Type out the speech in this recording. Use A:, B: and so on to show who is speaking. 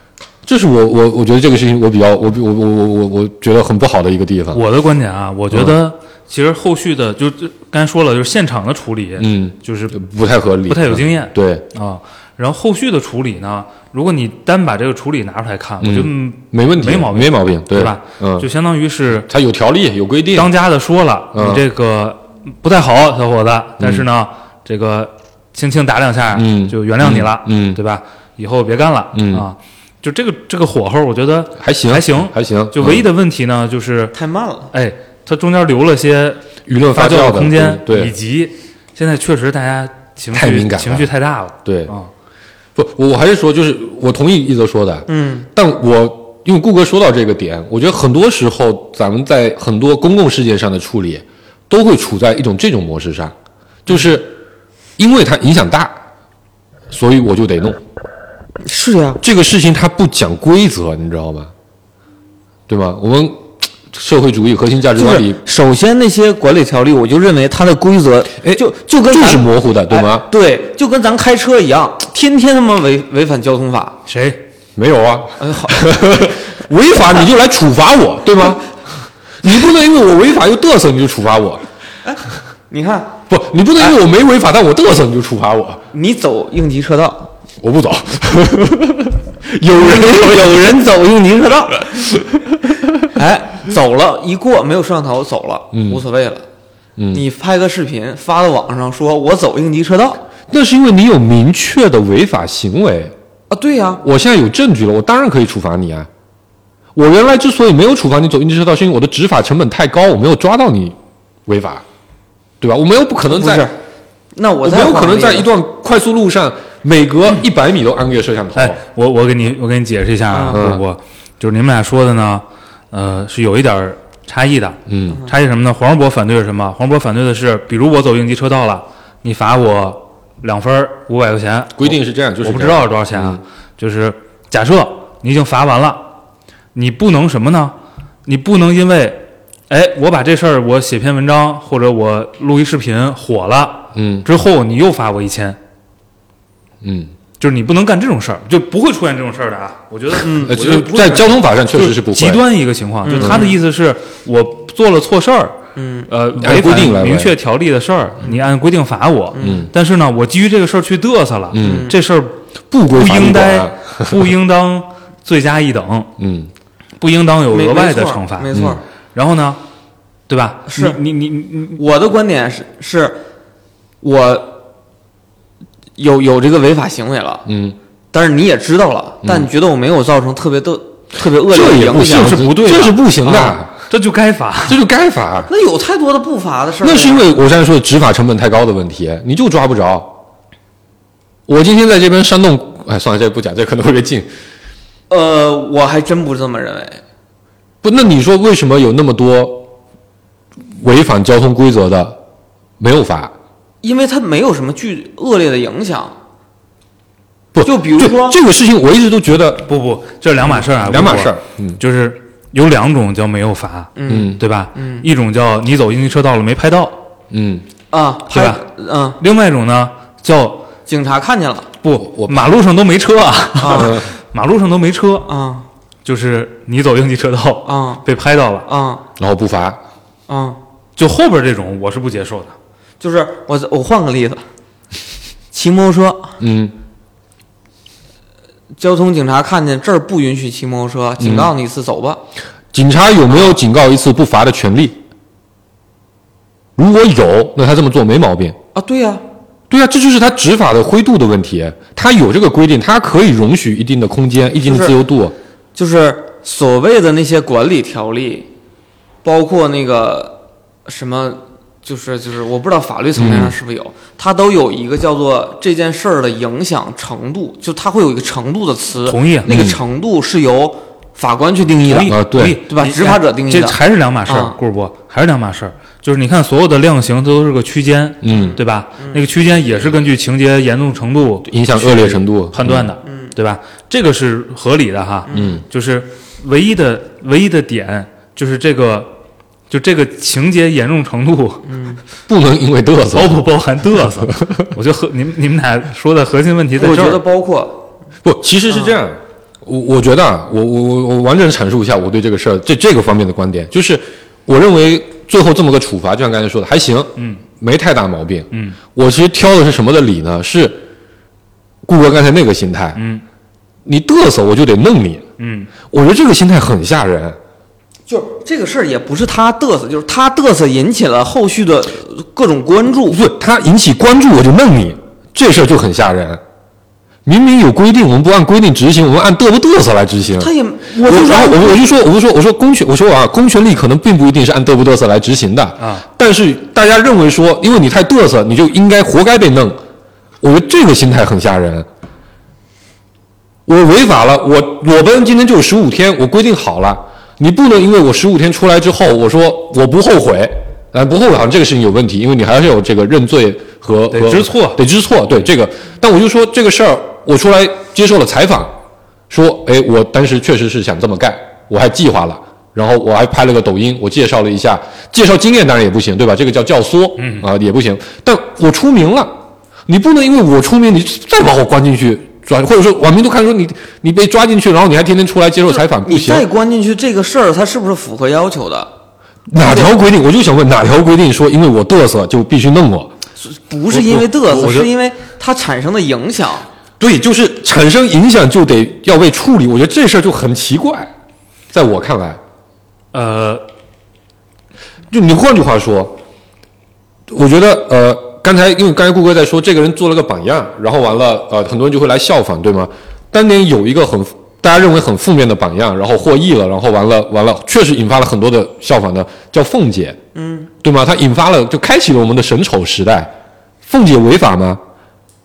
A: 这是我我我觉得这个事情我比较我我我我我我觉得很不好的一个地方。
B: 我的观点
A: 嗯
B: 啊，我觉得其实后续的就就刚才说了，就是现场的处理，
A: 嗯，
B: 就是
A: 不太合理，
B: 不太有经验
A: 嗯对，
B: 啊。然后后续的处理呢，如果你单把这个处理拿出来看，我觉得嗯
A: 没问题，
B: 没毛病，
A: 没毛病，
B: 对吧？
A: 嗯
B: 就，相当于是
A: 他有条例有规定，
B: 当家的说了，
A: 嗯
B: 你这个不太好，小伙子，但是呢，这个轻轻打两下，
A: 嗯
B: 就原谅你了，
A: 嗯嗯
B: 对吧？以后别干了，
A: 嗯
B: 啊，就这个这个火候，我觉得
A: 还行
B: 还行，
A: 还行，嗯
B: 就唯一的问题呢，就是
C: 太慢了，
B: 哎，它中间留了些
A: 嗯舆论
B: 发
A: 发
B: 酵
A: 酵的
B: 空间，
A: 对
B: 以及现在确实大家情绪
A: 太敏感了
B: 情绪太大了，
A: 对
B: 啊，
A: 不，我我还是说，就是我同意一泽说的，
C: 嗯，
A: 但我因为顾哥说到这个点，我觉得很多时候咱们在很多公共事件上的处理，都会处在一种这种模式上，就是因为它影响大，所以我就得弄
C: 是呀、
A: 这个事情，它不讲规则，你知道吗？对吗？我们社会主义核心价值
C: 就
A: 观
C: 是
A: 里
C: 首先那些管理条例，我就认为它的规则，
A: 哎
C: 就就跟
A: 就
C: 咱
A: 是模糊的，对
C: 哎
A: 吗？
C: 对，就跟咱开车一样，天天他妈违违反交通法，
B: 谁
A: 没有啊，
C: 哎好，
A: 违法你就来处罚我，对吗？你不能因为我违法又嘚瑟你就处罚我。
C: 你看
A: 不，你不能因为我没违法，但我嘚瑟你就处罚我，
C: 你走应急车道，
A: 我不走。 有人有
C: 有
A: 人，
C: 人走应急车道， 哎，走了一过没有摄像头走了，
A: 嗯
C: 无所谓了。
A: 嗯
C: 你拍个视频发到网上，说我走应急车道
A: 那是因为你有明确的违法行为，
C: 啊，对呀、
A: 我现在有证据了，我当然可以处罚你啊。我原来之所以没有处罚你走应急车道，是因为我的执法成本太高，我没有抓到你违法。对吧？我们又不可能
C: 不
A: 在
C: 是，那我
A: 我
C: 再
A: 没有
C: 换
A: 可
C: 个
A: 能在
C: 例
A: 一
C: 子
A: 段快速路上，每隔一百米都安个摄像头。
B: 嗯哎，我我给你我给你解释一下啊，
A: 嗯
B: 我我就是你们俩说的呢，呃，是有一点儿差异的。
A: 嗯，
B: 差异什么呢？黄世博反对是什么？黄世博反对的是，比如我走应急车道了，你罚我两分五百块钱，
A: 规定是这样，就是嗯
B: 我不
A: 这
B: 知
A: 样
B: 道是多少钱啊。就是假设你已经罚完了，你不能什么呢？你不能因为，哎，我把这事儿我写篇文章或者我录一视频火了
A: 嗯
B: 之后，你又罚我一千，
A: 嗯，
B: 就是你不能干这种事儿，就不会出现这种事儿的啊。我觉得，嗯
A: 呃，就是在交通法上确实是不会嗯
B: 极端一个情况，就他的意思是我做了错事儿，
C: 嗯，
B: 呃，
A: 按
B: 违
A: 规定
B: 反
A: 来
B: 明
A: 呗
B: 确条例的事儿，你按规定罚我，
A: 嗯，
B: 但是呢，我基于这个事儿去嘚瑟了，
A: 嗯
B: 这事儿不
A: 归
B: 不
A: 法律
B: 应
A: 管
B: 该
A: 啊
B: 不应当罪加一等，
A: 嗯
B: 不应当有
C: 没
B: 额外
C: 没
B: 的
C: 错
B: 惩罚，
C: 没错，
B: 然后呢，对吧？
C: 是
B: 你你你
A: 嗯
B: 你
C: 我的观点是，是我有有这个违法行为了，
A: 嗯，
C: 但是你也知道了，但你觉得我没有造成特别的、特别恶劣
A: 这
C: 的
A: 也不
C: 影
A: 行
C: 响，，
A: 这
B: 是不对的
A: 这是不行的
B: 啊，这就该罚。
A: 这就该罚。
C: 那有太多的不法的事儿了。
A: 那是因为我刚才说的执法成本太高的问题，你就抓不着。我今天在这边煽动，哎，算了，这不讲，这可能会被禁。
C: 呃，我还真不这么认为。
A: 不，那你说为什么有那么多违反交通规则的没有罚？
C: 因为它没有什么巨恶劣的影响。
A: 不，
C: 就比如说
A: 这个事情，我一直都觉得，
B: 不不，这是两码事儿啊，
A: 两码
B: 不不
A: 事儿嗯
B: 就是有两种叫没有罚，
A: 嗯
B: 对吧？嗯，一种叫你走应急车道了没拍到，
A: 嗯，
C: 啊，
B: 对吧
C: 拍嗯，
B: 另外一种呢叫
C: 警察看见了
B: 不，
A: 我
B: 马路上都没车啊，
A: 呃
B: 马路上都没车，
C: 啊
B: 就是你走应急车道
C: 啊
B: 被拍到了，
C: 啊
A: 然后不罚，
C: 啊！
B: 就后边这种我是不接受的。
C: 就是我我换个例子， 骑摩托车，
A: 嗯
C: 交通警察看见这儿不允许骑摩托车，警告你一次，走吧。
A: 警察有没有警告一次不罚的权利？如果有，那他这么做没毛病。
C: 啊，对呀、
A: 对啊，这就是他执法的灰度的问题。他有这个规定，他可以容许一定的空间、一定的自由度。
C: 就是所谓的那些管理条例，包括那个什么，就是就是我不知道法律层面
A: 嗯
C: 上是不是有，它都有一个叫做这件事儿的影响程度，就它会有一个程度的词，
B: 同意
C: 那个
A: 嗯
C: 程度是由法官去定义的
B: 同意，
A: 啊对
B: 同意
C: 对吧
B: 你哎
C: 执法者定义的
B: 这还是两码事儿
C: 啊，
B: 顾主播还是两码事儿。就是你看，所有的量刑都是个区间，
A: 嗯
B: 对吧？那个区间也是根据情节严重程度、
A: 影响恶劣程度
B: 判断的，对吧？这个是合理的哈，
A: 嗯，
B: 就是唯一的唯一的点就是这个，就这个情节严重程度
A: 不能因为嘚瑟
B: 包。哦不包含嘚瑟？我觉得和你们你们俩说的核心问题在
C: 我
B: 这
C: 觉得
B: 儿，
C: 包括
A: 不，其实是这样。我我觉得啊，我我我我完整地阐述一下我对这个事儿这这个方面的观点，就是我认为最后这么个处罚，就像刚才说的，还行，嗯，没太大毛病，
B: 嗯。
A: 我其实挑的是什么的理呢？是顾哥刚才那个心态，
B: 嗯，
A: 你嘚瑟我就得弄你，
B: 嗯，
A: 我觉得这个心态很吓人。
C: 就是这个事儿也不是他嘚瑟，就是他嘚瑟引起了后续的各种关注
A: 不，是他引起关注我就弄你，这事儿就很吓人。明明有规定，我们不按规定执行，我们按嘚不嘚瑟来执行。
C: 他也
A: 我
C: 我就
A: 然后
C: 说
A: 我我就说，我就说，我说公权，我说啊，公权力可能并不一定是按嘚不嘚瑟来执行的
B: 啊。
A: 但是大家认为说，因为你太嘚瑟，你就应该活该被弄。我觉得这个心态很吓人。我违法了，我裸奔今天就有十五天，我规定好了，你不能因为我十五天出来之后，我说我不后悔，呃，不后悔好像这个事情有问题，因为你还是有这个认罪和
B: 得
A: 和
B: 知错
A: 得知错，对这个。但我就说这个事儿，我出来接受了采访，说，哎，我当时确实是想这么干，我还计划了，然后我还拍了个抖音，我介绍了一下，介绍经验当然也不行，对吧？这个叫教唆，嗯啊、也不行。但我出名了，你不能因为我出名，你再把我关进去抓，或者说网民都看说你你被抓进去，然后你还天天出来接受采访，不
C: 你
A: 行。
C: 再关进去这个事儿，它是不是符合要求的？
A: 哪条规定？我就想问哪条规定说因为我嘚瑟就必须弄我？
C: 不是因为嘚
B: 我我
C: 瑟，
B: 我觉得
C: 是因为它产生的影响。
A: 对，就是产生影响就得要被处理。我觉得这事儿就很奇怪，在我看来。
B: 呃，
A: 就你换句话说，我觉得呃，刚才因为刚才顾哥在说这个人做了个榜样，然后完了呃，很多人就会来效仿，对吗？当年有一个很大家认为很负面的榜样，然后获益了，然后完了完了，确实引发了很多的效仿的，叫凤姐，嗯，对吗？她引发了，就开启了我们的神丑时代。凤姐违法吗？